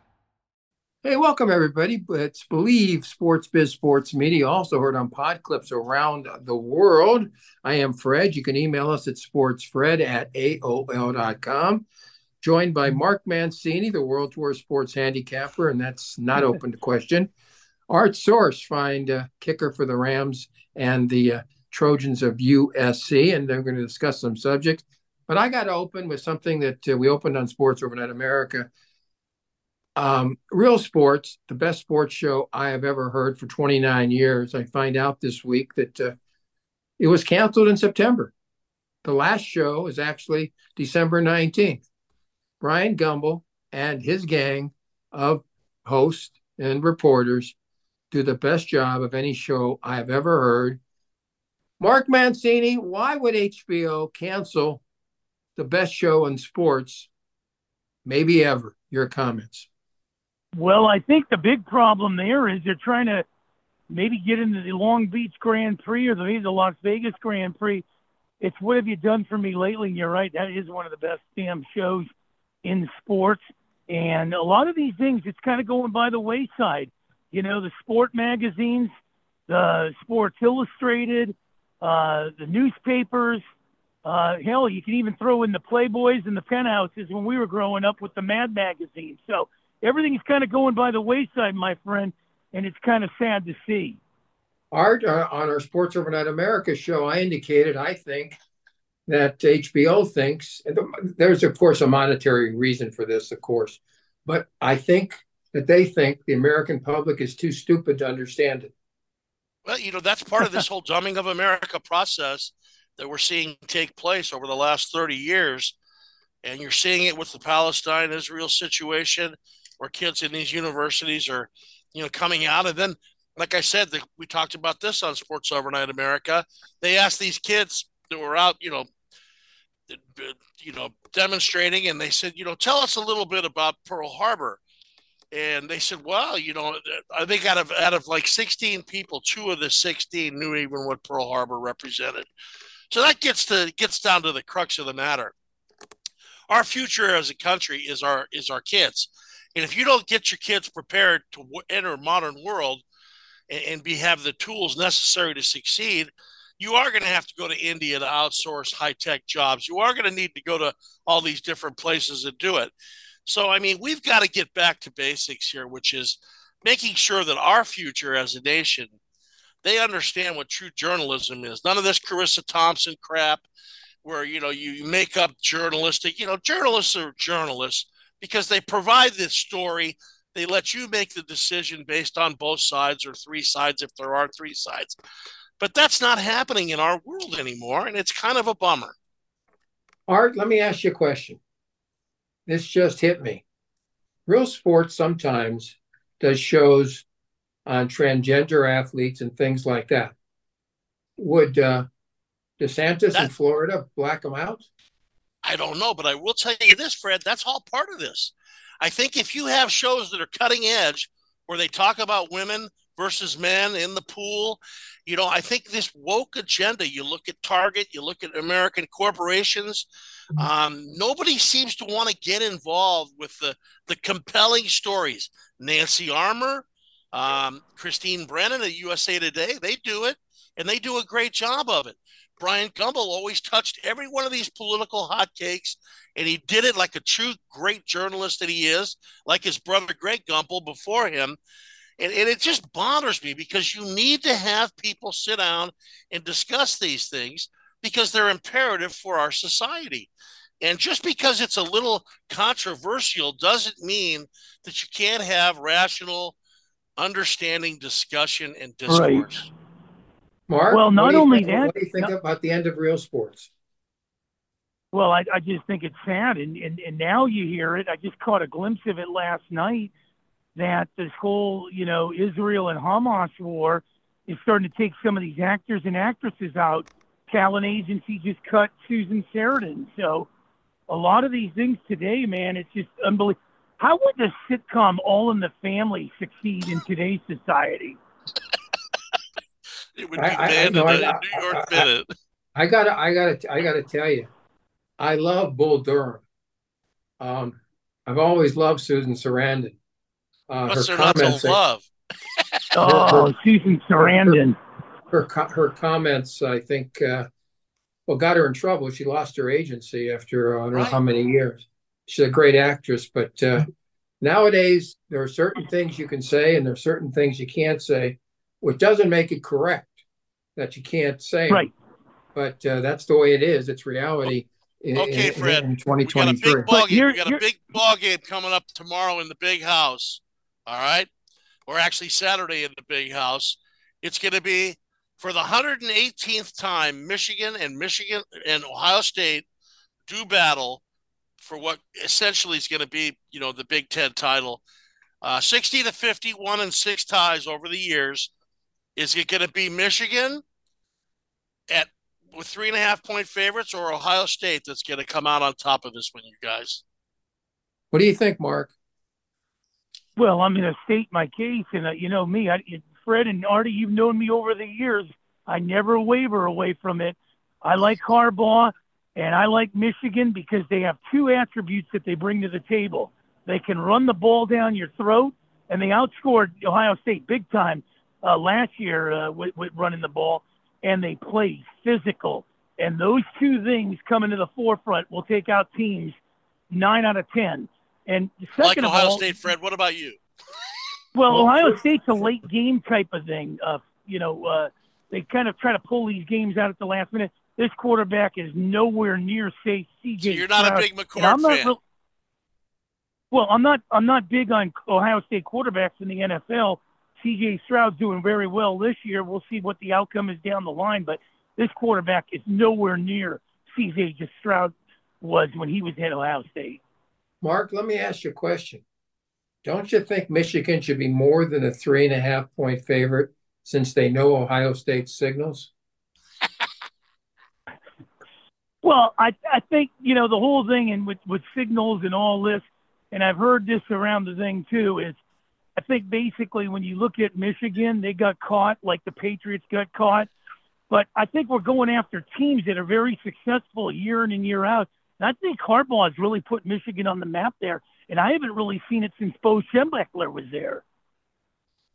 Hey, welcome everybody. It's Bleav Sports Biz Sports Media, also heard on pod clips around the world. I am Fred. You can email us at sportsfred at AOL.com. Joined by Mark Mancini, the World Tour sports handicapper, and that's not open to question. Art Source, find a kicker for the Rams and the uh, Trojans of USC, and they're going to discuss some subjects. But I got to open with something that uh, we opened on Sports Overnight America. Um, Real Sports, the best sports show I have ever heard for 29 years. I find out this week that uh, it was canceled in September. The last show is actually December 19th. Brian Gumbel and his gang of hosts and reporters do the best job of any show I have ever heard. Mark Mancini, why would HBO cancel the best show in sports, maybe ever? Your comments. Well, I think the big problem there is they're trying to maybe get into the Long Beach Grand Prix or the, the Las Vegas Grand Prix. It's what have you done for me lately? And you're right, that is one of the best damn shows in sports. And a lot of these things, it's kind of going by the wayside. You know, the sport magazines, the Sports Illustrated, uh, the newspapers. Uh, hell, you can even throw in the Playboys and the penthouses when we were growing up with the Mad magazine. So everything's kind of going by the wayside, my friend, and it's kind of sad to see. Art, uh, on our Sports Overnight America show, I indicated I think that HBO thinks there's, of course, a monetary reason for this, of course, but I think that they think the American public is too stupid to understand it. Well, you know, that's part of this whole dumbing of America process that we're seeing take place over the last 30 years. And you're seeing it with the Palestine Israel situation where kids in these universities are, you know, coming out. And then, like I said, the, we talked about this on Sports Overnight America. They asked these kids that were out, you know, you know, demonstrating, and they said, you know, tell us a little bit about Pearl Harbor and they said, "Well, you know, I think out of out of like 16 people, two of the 16 knew even what Pearl Harbor represented." So that gets to gets down to the crux of the matter. Our future as a country is our is our kids, and if you don't get your kids prepared to enter modern world and, and be have the tools necessary to succeed, you are going to have to go to India to outsource high tech jobs. You are going to need to go to all these different places to do it. So, I mean, we've got to get back to basics here, which is making sure that our future as a nation, they understand what true journalism is. None of this Charissa Thompson crap where, you know, you make up journalistic, you know, journalists are journalists because they provide this story. They let you make the decision based on both sides or three sides if there are three sides. But that's not happening in our world anymore. And it's kind of a bummer. Art, let me ask you a question this just hit me. Real Sports sometimes does shows on transgender athletes and things like that. Would uh, DeSantis that, in Florida black them out? I don't know, but I will tell you this, Fred. That's all part of this. I think if you have shows that are cutting edge, where they talk about women versus men in the pool. You know, I think this woke agenda, you look at Target, you look at American corporations, mm-hmm. um, nobody seems to want to get involved with the, the compelling stories. Nancy Armour, um, Christine Brennan at USA Today, they do it, and they do a great job of it. Brian Gumbel always touched every one of these political hotcakes, and he did it like a true great journalist that he is, like his brother Greg Gumbel before him. And, and it just bothers me because you need to have people sit down and discuss these things because they're imperative for our society. And just because it's a little controversial doesn't mean that you can't have rational, understanding discussion and discourse. Right. Mark, well, not only think, that, what do you think about the end of real sports? Well, I, I just think it's sad, and, and and now you hear it. I just caught a glimpse of it last night that this whole, you know, Israel and Hamas war is starting to take some of these actors and actresses out. Talent agency just cut Susan Sarandon. So a lot of these things today, man, it's just unbelievable. How would the sitcom All in the Family succeed in today's society? it would be I, banned I, no, in the New York Minute. I gotta, I gotta, I gotta tell you, I love Bull Durham. Um, I've always loved Susan Sarandon. Uh, What's her there not to love? oh, Susan Sarandon. Her, her, her comments, I think, uh, well, got her in trouble. She lost her agency after uh, I don't right. know how many years. She's a great actress, but uh, nowadays there are certain things you can say and there are certain things you can't say, which doesn't make it correct that you can't say. Right. But uh, that's the way it is. It's reality. In, okay, in, Fred. In 2023. We got a big ball game. We got a big ball game coming up tomorrow in the big house. All right, or actually Saturday in the big house. It's going to be for the 118th time. Michigan and Michigan and Ohio State do battle for what essentially is going to be, you know, the Big Ten title. Uh, 60 to 51 and six ties over the years. Is it going to be Michigan at with three and a half point favorites or Ohio State that's going to come out on top of this one, you guys? What do you think, Mark? Well, I'm going to state my case, and uh, you know me, I, Fred and Artie, you've known me over the years. I never waver away from it. I like Harbaugh, and I like Michigan because they have two attributes that they bring to the table. They can run the ball down your throat, and they outscored Ohio State big time uh, last year uh, with, with running the ball and they play physical. And those two things coming to the forefront will take out teams nine out of ten. And second like Ohio all, State, Fred. What about you? Well, Ohio State's a late game type of thing. Uh, you know, uh, they kind of try to pull these games out at the last minute. This quarterback is nowhere near say CJ. So you're not Stroud. a big McCord fan. Real, well, I'm not. I'm not big on Ohio State quarterbacks in the NFL CJ Stroud's doing very well this year. We'll see what the outcome is down the line, but this quarterback is nowhere near CJ Stroud was when he was at Ohio State. Mark, let me ask you a question. Don't you think Michigan should be more than a three and a half point favorite since they know Ohio State's signals? well, I I think you know the whole thing and with with signals and all this, and I've heard this around the thing too is I think basically when you look at Michigan, they got caught like the Patriots got caught. But I think we're going after teams that are very successful year in and year out. And I think Harbaugh has really put Michigan on the map there. And I haven't really seen it since Bo Schembechler was there.